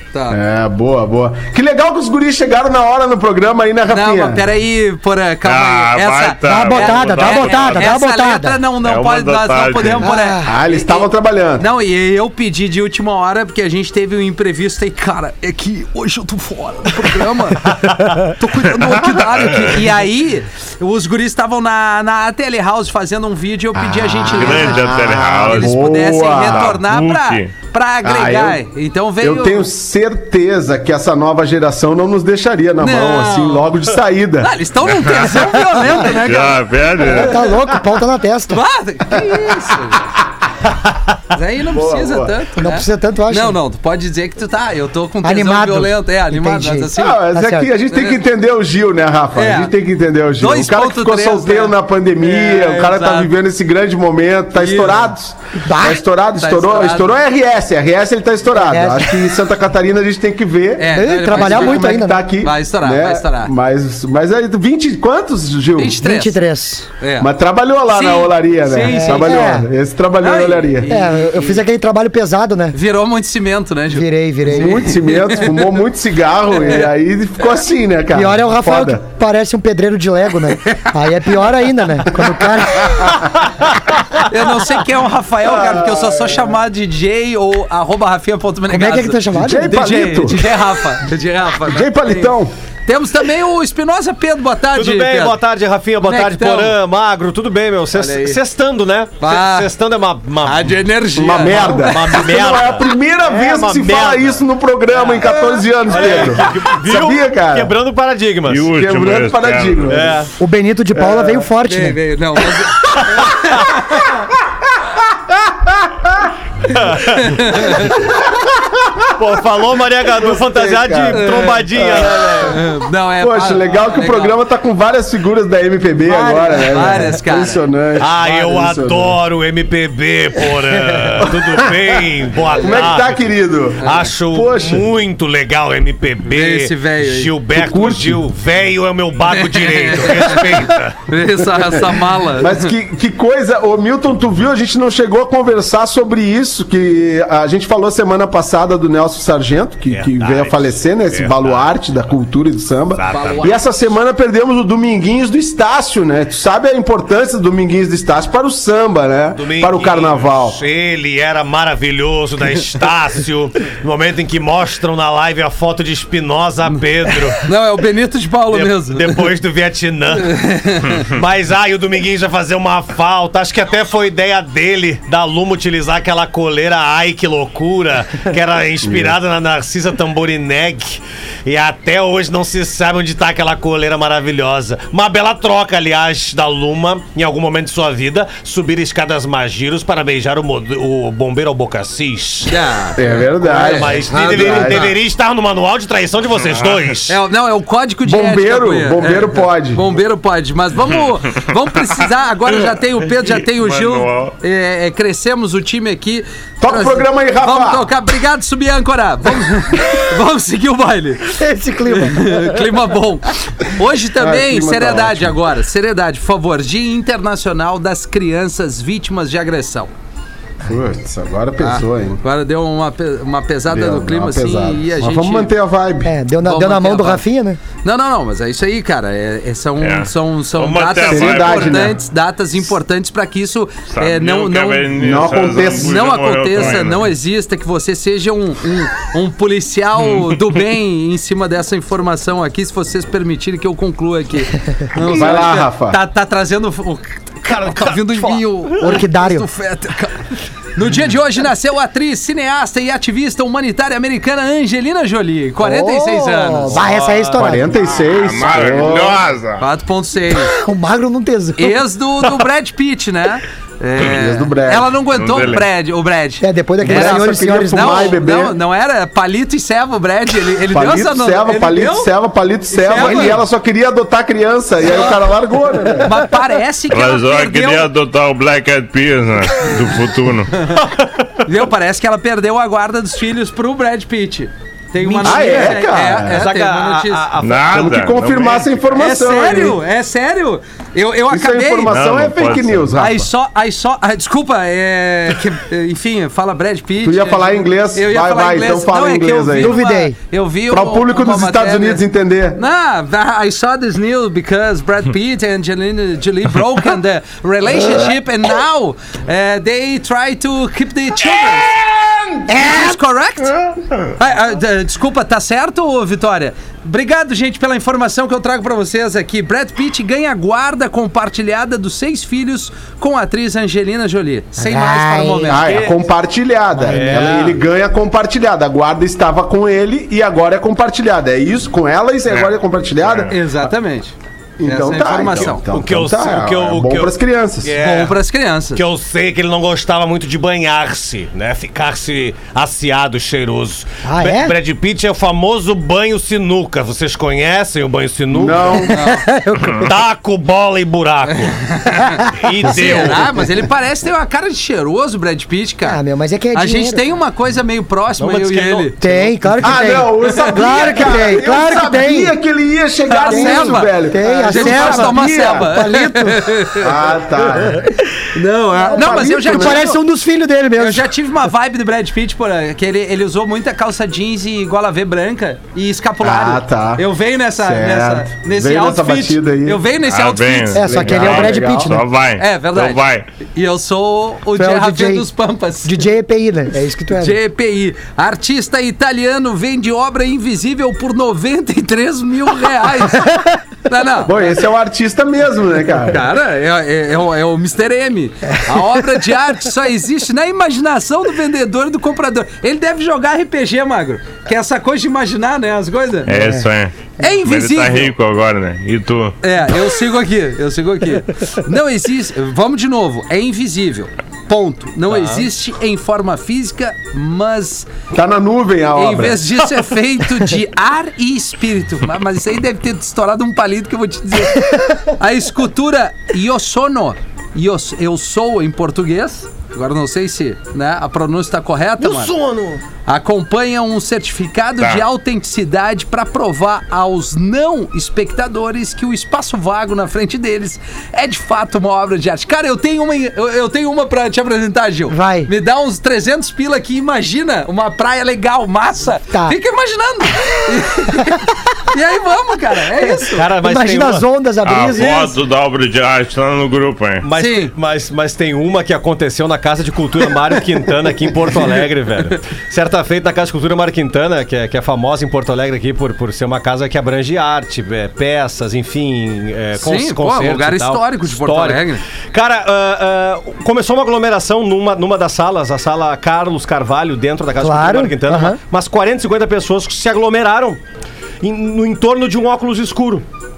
Tá. É, boa, boa. Que legal que os guris chegaram na hora no programa aí, né, Não, Rafinha? mas peraí, Porã, calma Ah, aí. vai Essa, tá. Dá uma botada, dá uma É, botada, dá uma essa botada. letra não, não É uma pode, nós não botada. podemos, Porã. Ah, eles estavam trabalhando. Não, e eu pedi de última hora, porque a gente teve um imprevisto e, cara, é que hoje eu tô fora do programa. tô cuidando do orquidário aqui. E aí, os guris estavam na, na Telehouse fazendo um vídeo e eu pedi Ah, a gente Grande a eles telehouse. boa. pudessem retornar pra, PUC. pra agregar. Ah, então veio. Eu tenho certeza que essa nova geração não nos deixaria na Não. mão, assim, logo de saída. Ah, eles estão num tesão violento, né, cara? Já, velho. né? Tá louco, pauta na testa. Ah, que isso? gente. Mas aí não precisa boa. tanto. Não né? precisa tanto, eu acho. Não, não, tu pode dizer que tu tá. Eu tô com tesão Animado. violento. É, animado. Entendi. Mas assim, Ah, mas Tá é que certo. a gente tem que entender o Gil, né, Rafa? É. A gente tem que entender o Gil. o cara que ficou 2.3, solteiro né? na pandemia, É, o cara tá exato. vivendo esse grande momento, tá Isso. estourado. Tá estourado, Tá estourou, estourado. estourou RS, RS ele tá estourado. RS. Acho que em Santa Catarina a gente tem que ver. É, Ei, então ele trabalhar vai- muito como é que ainda, tá né? aqui. Vai estourar, vai estourar. Mas, mas aí, 20 e quantos, Gil? 23. 23. É. Mas trabalhou lá Sim, na olaria, né? sim, sim. trabalhou. É. Esse trabalhou Ai, na olaria. e- É, eu fiz aquele trabalho pesado, né? Virou muito cimento, né, Gil? Virei, virei. Muito cimento, fumou muito cigarro e aí ficou assim, né, cara? E olha é o Rafael Foda. que parece um pedreiro de Lego, né? Aí é pior ainda, né? Quando o cara. Eu não sei quem é o Rafael, cara, porque eu só sou chamado de DJ ou arroba rafinha.menegaso. Ah. Como é que é que tu é chamado? DJ DJ, Palito. DJ Rafa. DJ Rafa. né? DJ Palitão. Temos também o Espinosa Pedro. Boa tarde, Tudo bem, Pedro. boa tarde, Rafinha, boa Como é tarde, que tamo? Porã, Magro, tudo bem, meu? Olha aí. Cês- Sextando, né? Ah. Cê- Sextando é uma, uma, Rádio Ah, Energia. Uma merda. uma Essa não é a merda. primeira vez que uma se fala merda. isso no programa em 14 anos, Pedro. Viu? Sabia, cara? Quebrando paradigmas. E o último. Quebrando esse paradigma. cara. É. O Benito de Paula Ah, veio forte, Vem, né? vem, não. mas- Pô, falou Maria Gadu fantasiada de cara. trombadinha. né? É, Não, é. Poxa, ah, legal ah, que o programa tá com várias figuras da MPB agora, né? várias, cara. Impressionante. Ah, eu Impressionante. adoro MPB, porã. Tudo bem? Boa Como é que tá, tarde. querido? Ah. Acho Poxa. muito legal MPB. Vê esse velho aí. Gilberto Tu curte? Gil, velho é o meu bago direito. Respeita. Essa, essa mala. Mas que, que coisa, ô Milton, tu viu? A gente não chegou a conversar sobre isso, que a gente falou semana passada do Nelson Sargento, que, que Verdade. veio a falecer, né? Esse Verdade. baluarte da cultura e do samba. Exatamente. E essa semana perdemos o Dominguinhos do Estácio, né? Tu sabe a importância do Dominguinhos do Estácio para o samba, né? Para o carnaval. Ele era maravilhoso da Estácio. no momento em que mostram na live a foto de Espinosa a Pedro. Não, é o Benito de Paulo De- mesmo. Depois do Vietnã. Mas ai, o Dominguinho já fazer uma falta. Acho que até foi ideia dele, da Luma utilizar aquela coleira Ai Que Loucura, que era inspirada na Narcisa Tamborineg. E até hoje não se sabe onde tá aquela coleira maravilhosa. Uma bela troca, aliás, da Luma, em algum momento de sua vida, subir escadas magiros para beijar o, mod- o bombeiro Albocacis. Ah, É verdade. Mas É deveria, verdade. deveria estar no manual de traição de vocês dois. É, o- não, é o código de Bombeiro, ética, Cunha. É, bombeiro pode. Bombeiro pode, mas vamos, vamos precisar. Agora já tem o Pedro, já tem o Gil. Manual. É, é, crescemos o time aqui. Toca o programa aí, Rafa. Vamos tocar. Obrigado, Subiâncora. Vamos, vamos seguir o baile. Esse clima. clima bom. Hoje Ah, o também, clima tá seriedade ótimo. agora. Seriedade, por favor. Dia Internacional das Crianças Vítimas de Agressão. Putz, agora pensou, hein? Agora deu uma, pe- uma pesada Deu, no Ah, clima, uma assim, pesada. e a Mas gente... vamos manter a vibe. É, deu na, Vamos deu na manter mão a do vibe. Rafinha, né? Não, não, não, mas é isso aí, cara. É- é- são, É. são, são Vamos manter datas a vibe. né? importantes, datas importantes para que isso é, não, não, não aconteça. não né? aconteça, não é exista, que você seja um, um, um policial do bem em cima dessa informação aqui, se vocês permitirem que eu conclua aqui. Não, Vai eu lá, acho que Rafa. Tá, tá trazendo. o- Cara, tá vindo em mim o. Orquidário. o Fetter, cara. No dia de hoje nasceu a atriz, cineasta e ativista humanitária americana Angelina Jolie, 46 Oh, anos. Bah, essa aí é estourada. 46. Tá Ah, Maravilhosa. 4.6. O É um magro não tesou. Ex do, do Brad Pitt, né? É, Ex do Brad. Ela não aguentou Um o Brad, o Brad. É, depois daquele Essa senhor e só queria senhores. fumar. Não, e beber. Não, não era palito e ceva o Brad. Ele, ele Palito deu essa no- Seva, ele palito deu, Seva, palito Seva. Seva. E ela só queria adotar criança. E aí o cara largou, né? Mas parece que Ela ela, só perdeu. queria adotar o Black Eyed Peas, né? Do futuro. Entendeu? Parece que ela perdeu a guarda dos filhos pro Brad Pitt. Tem uma Mentira. Ah, é, aí. cara? É, é, Só que tem a- uma a- notícia. a- Nada. Temos que confirmar não essa vem. é informação. hein? sério, é sério. Eu, eu Isso acabei. é informação, Não, é não pode fake ser. news, Rafa. Aí só, aí só, ah, desculpa, é, que- enfim, fala Brad Pitt. Tu ia né? falar em inglês? Eu ia Vai, falar vai, inglês. então fala Não, em é que inglês eu vi aí. uma- Duvidei. eu vi Para uma- o público uma dos Estados matéria- Unidos entender. Nah, I saw this news because Brad Pitt and Angelina Jolie broken the relationship and now uh, they try to keep the children. Is this correct? Ah, ah, d- desculpa, tá certo, Vitória? Obrigado, gente, pela informação que eu trago pra vocês aqui. Brad Pitt ganha guarda compartilhada dos seis filhos com a atriz Angelina Jolie. Sem mais para o Ai. momento. Ah, é compartilhada. É. Ela- ele ganha compartilhada. A guarda estava com ele e agora é compartilhada. É isso? Com ela e agora é compartilhada? Exatamente. Então Essa é a tá. informação. Então, O que eu então sei- tá. o que eu- é o bom que eu- para as crianças. É. Bom para as crianças. Que eu sei que ele não gostava muito de banhar-se, né? Ficar-se asseado, cheiroso. Ah, Bra- é? Brad Pitt é o famoso banho sinuca. Vocês conhecem o banho sinuca? Não. Taco, bola e buraco. e deu. Será? Mas ele parece ter uma cara de cheiroso, Brad Pitt, cara. Ah, meu, mas é que é A dinheiro, gente tem uma coisa meio próxima, Não, mas eu e que não- ele. Tem, claro que Ah, tem. não, eu sabia, Claro que cara. tem, Eu claro que tem. sabia que ele ia chegar A nisso, ceba. velho. Tem, Ah, a eu ceba. sabia. Toma ceba. Ah, tá. Não, é... Não, mas eu já Palito, Ele tive... né? parece um dos filhos dele mesmo. Eu já tive uma vibe do Brad Pitt, porra, que ele, ele usou muita calça jeans e gola V branca e escapulário. Ah, tá. Eu venho nessa, Certo. nessa nesse Veio nessa outfit. batida aí. Eu venho nesse Ah, outfit. bem, É, só que ele é o legal, Brad legal. Pitt, né? Só vai. É verdade. Só vai. E eu sou o Tu é o Rafinha DJ. dos Pampas. DJ EPI, né? É isso que tu é. né? GPI. Artista italiano vende obra invisível por 93 mil reais. não, não. Bom, esse é o artista mesmo, né, cara? Cara, é, é- é o, é o Mr. M. A obra de arte só existe na imaginação do vendedor e do comprador. Ele deve jogar RPG, Magro. Que é essa coisa de imaginar, né? As coisas. É isso aí. É invisível. Mas Ele tá rico agora, né? E tu? É, eu sigo aqui, eu sigo aqui. Não existe. Vamos de novo. É invisível. Ponto. Não existe em forma física, mas Tá na nuvem a em obra. vez disso é feito de ar e espírito. Ma- Mas, isso aí deve ter estourado um palito que eu vou te dizer. A escultura Yosono. Yos, eu sou em português. Agora eu não sei se né, a pronúncia está correta, mano. sono! Acompanha um certificado Tá. de autenticidade para provar aos não espectadores que o espaço vago na frente deles é de fato uma obra de arte. Cara, eu tenho uma, eu, eu tenho uma para te apresentar, Gil. Vai. Me dá uns 300 pila aqui, imagina uma praia legal, massa. Tá. Fica imaginando. e aí vamos, cara. É isso. Cara, mas Imagina tem as uma, Ah, ondas, É a A brisa. foto da obra de arte lá no grupo, é. hein? mas, Sim. mas, mas tem uma que aconteceu na Casa de Cultura Mário Quintana aqui em Porto Alegre, velho. Certa feita na Casa de Cultura Mário Quintana, que é, que é famosa em Porto Alegre aqui por, por ser uma casa que abrange arte, é, peças, enfim, é, con- Sim, pô, concertos lugar e tal. histórico de Porto Alegre. Cara, ah, ah, começou uma aglomeração numa, numa das salas, a sala Carlos Carvalho, dentro da Casa Claro, de Cultura Mário Quintana, aham. mas 40, 50 pessoas se aglomeraram em- no entorno de um óculos escuro.